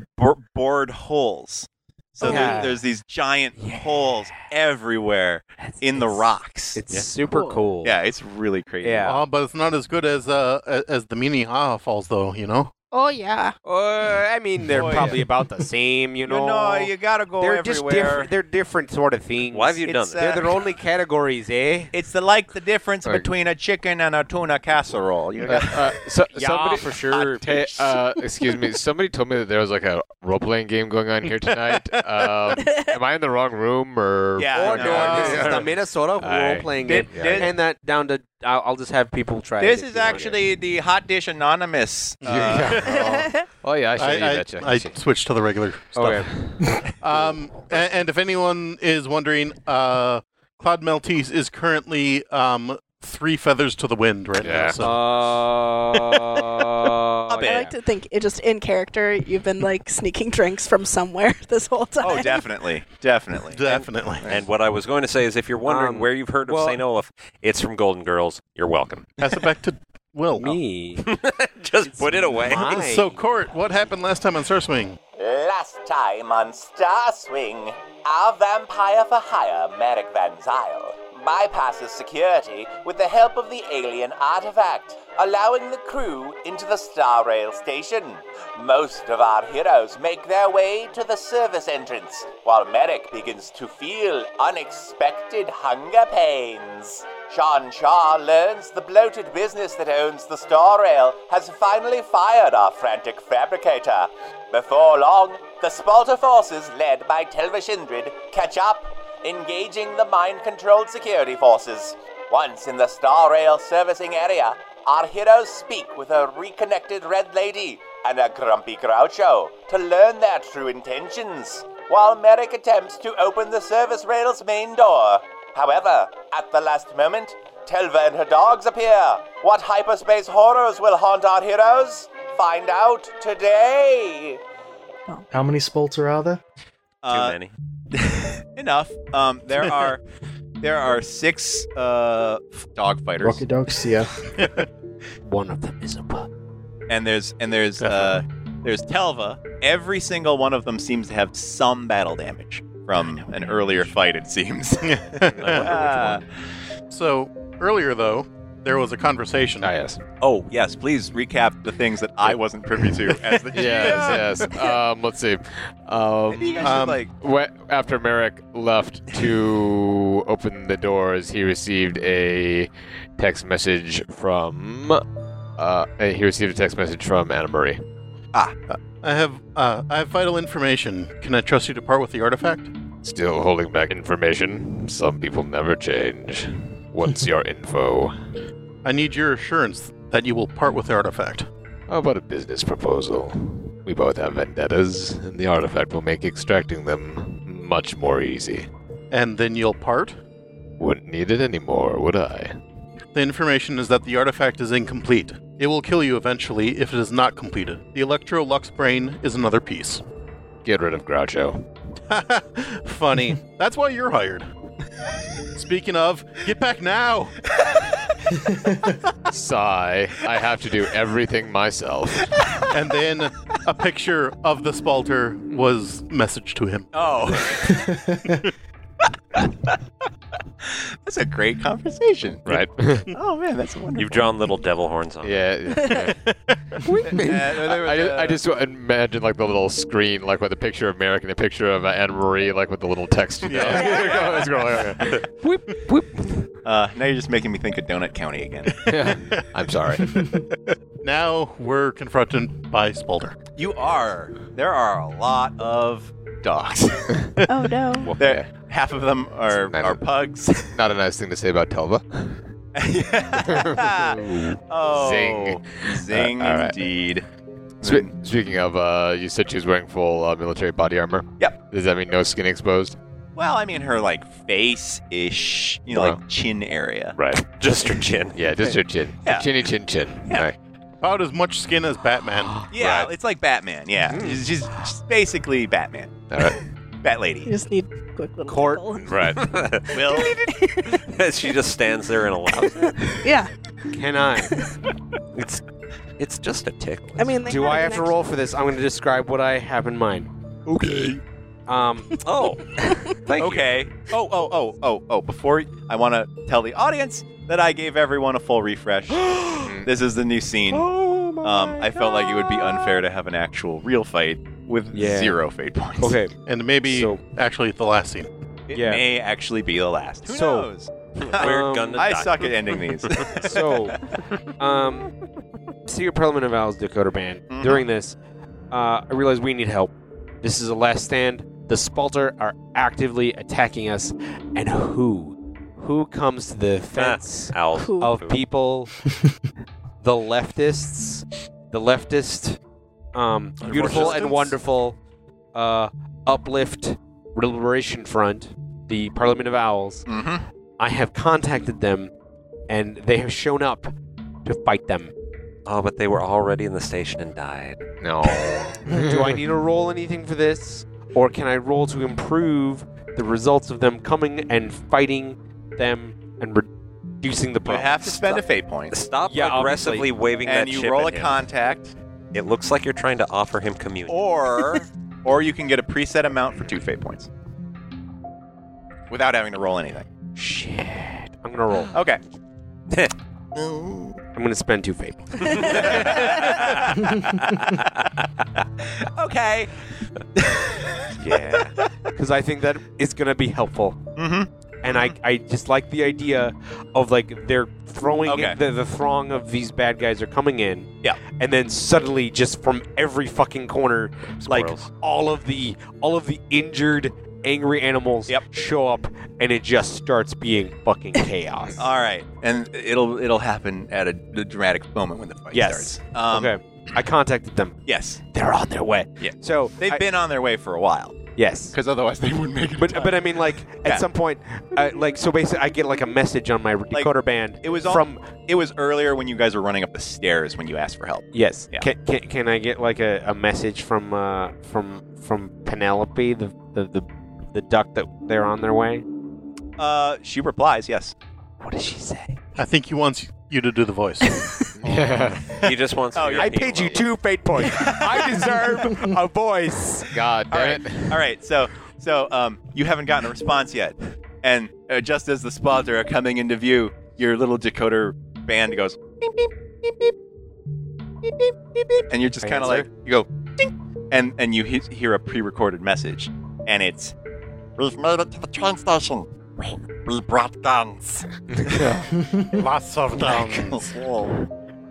bor- bored holes so there- Oh, Yeah. there's these giant holes everywhere in the rocks It's Yeah. super Cool. cool. yeah it's really crazy Yeah. Uh, but it's not as good as uh a- as the Minnehaha Falls, though. You know. Oh yeah. Or Uh, I mean, they're Oh, yeah. probably about the same. You you know. know you gotta go they're just everywhere different. They're different sort of things. Why have you done It's, that? uh, They're their only categories, eh? it's the, like the difference Like- between a chicken and a tuna casserole. You Uh, know? uh, so, Yeah, somebody for sure. uh, excuse me. Somebody told me that there was like a role playing game going on here tonight. Um, am I in the wrong room or? Yeah, Or no, Oh, no, this is no. the Minnesota Aye. role playing Did- game. did- Hand that down to. I'll, I'll just have people try. this it if is you want actually the hot dish anonymous. You- uh, yeah. Oh, oh, yeah, I should have I, that check. I, I switched to the regular stuff. Okay. Um, and, and if anyone is wondering, uh, Claude Maltese is currently um three feathers to the wind right Yeah. now. So. Uh, Up it. I yeah. like to think it just in character. You've been like sneaking drinks from somewhere this whole time. Oh, definitely, definitely. Definitely. And what I was going to say is, if you're wondering Um, where you've heard of well- St. Olaf, it's from Golden Girls. You're welcome. Pass it back to Will. me. Just put it away. Mine. So, Court, what happened last time on Star Swing? Last time on Star Swing, our vampire for hire, Merrick Van Zyle, bypasses security with the help of the alien artifact, allowing the crew into the Star Rail station. Most of our heroes make their way to the service entrance, while Merrick begins to feel unexpected hunger pains. Sean Shaw learns the bloated business that owns the Star Rail has finally fired our frantic fabricator. Before long, the Spalter forces led by Telva Shindrid catch up, engaging the mind controlled security forces. Once in the Star Rail servicing area, our heroes speak with a reconnected Red Lady and a grumpy Groucho to learn their true intentions, while Merrick attempts to open the service rail's main door. However, at the last moment, Telva and her dogs appear. What hyperspace horrors will haunt our heroes? Find out today! How many Spalter are there? Uh, Too many. Enough. Um, there are there are six uh, f- dog fighters, Rocket dogs, yeah. One of them is a pup. and there's and there's uh, there's Telva. Every single one of them seems to have some battle damage from an earlier fight. It seems. Ah, So, earlier, though, there was a conversation. Ah, yes. oh yes, please recap the things that I wasn't privy to as the Yes, yes. Um, let's see. Maybe you guys Um, should, Um, like wh- after Merrick left to open the doors, he received a text message from. Uh, he received a text message from Anna Marie. I have uh, I have vital information. Can I trust you to part with the artifact? Still holding back information. Some people never change. What's your info? I need your assurance that you will part with the artifact. How about a business proposal? We both have vendettas, and the artifact will make extracting them much more easy. And then you'll part? Wouldn't need it anymore, would I? The information is that the artifact is incomplete. It will kill you eventually if it is not completed. The Electro Lux brain is another piece. Get rid of Groucho. Funny. That's why you're hired. Speaking of, get back now. Sigh. I have to do everything myself. And then a picture of the spalter was messaged to him. oh. That's a great conversation. Right? Oh man, that's wonderful. You've drawn little devil horns on. it. yeah. yeah. I, I just, I just imagine like the little screen, like with a picture of Merrick and a picture of uh, Anne Marie, like with the little text. You know? Yeah. It's going like, Uh, now you're just making me think of Donut County again. yeah. I'm sorry. Now we're confronted by Spalter. you are. There are a lot of dogs. oh no. there, half of them are, Neither. are pugs. Not a nice thing to say about Telva. oh, Zing. zing Uh, all right. indeed. Spe- speaking of, uh, you said she was wearing full uh, military body armor. Yep. Does that mean no skin exposed? Well, I mean her like face ish, you know, Wow. like chin area. Right. Just her chin. Yeah, just her chin. Yeah. Chinny chin chin. Yeah. All right. About as much skin as Batman. Hmm. Yeah, it's like Batman. Yeah, she's, she's she's basically Batman. All right. Bat You lady. just need a quick little Court. tickle. right. Will. she just stands there and allows it. Yeah, Can I? It's it's just a tickle. I mean, they Do I an have to extra- roll for this? I'm going to describe what I have in mind. Okay. Um, oh, thank okay. Oh, oh, oh, oh, oh. Before I want to tell the audience that I gave everyone a full refresh. this is the new scene. oh Um, I felt like it would be unfair to have an actual real fight with Yeah. zero fate points. Okay, And maybe So- actually the last scene. It Yeah. may actually be the last. Who So- knows? you. We're Um, gonna I die. suck at ending these. so, um, Secret Parliament of Owls Dakota Band. Mhm. During this, uh, I realized we need help. This is a last stand. The Spalter are actively attacking us, and who, who comes to the defense Owl. Who? Ah. of people? the leftists, the leftist, um, beautiful and Resistance? wonderful, uh, uplift liberation front, the Parliament of Owls. hmm I have contacted them, and they have shown up to fight them. Oh, but they were already in the station and died. No. Do I need to roll anything for this, or can I roll to improve the results of them coming and fighting them and reducing the You problem? have to spend a fate point, Stop Yeah, aggressively waving that and you chip roll a at him. contact, It looks like you're trying to offer him communion. or or you can get a preset amount for two fate points without having to roll anything. Shit. I'm gonna roll. Okay. I'm gonna spend two fate. okay. yeah. because I think that is gonna be helpful. Mhm. And I, I just like the idea of like they're throwing Okay. the, the throng of these bad guys are coming in. Yeah. And then suddenly just from every fucking corner, Squirrels. like all of the all of the injured angry animals Yep. show up and it just starts being fucking chaos. All right, and it'll it'll happen at a, a dramatic moment when the fight Yes. starts. Um, okay. I contacted them. Yes, They're on their way. Yeah. So they've I- been on their way for a while. yes. Because otherwise they wouldn't make it. But but I mean like Uh, Yeah. at some point uh, like so basically I get like a message on my decoder band it was all- from It was earlier when you guys were running up the stairs when you asked for help. yes Yeah. can, can, can I get like a, a message from uh, from from Penelope the, the the the duck that they're on their way Uh, she replies, "Yes." what does she say I think he wants you to do the voice. yeah. He just wants. Oh, your I opinion. paid you two fate points I deserve a voice God All damn right. it. All right. So, so um, you haven't gotten a response yet, and uh, just as the spotter are coming into view, your little Dakota band goes, beep, beep, beep, beep, beep, beep, beep, beep, and you're just I kind of like answer? you go, ding, and and you he- hear a pre-recorded message, and it's, "We've made it to the train station. We, we brought guns." Lots of them.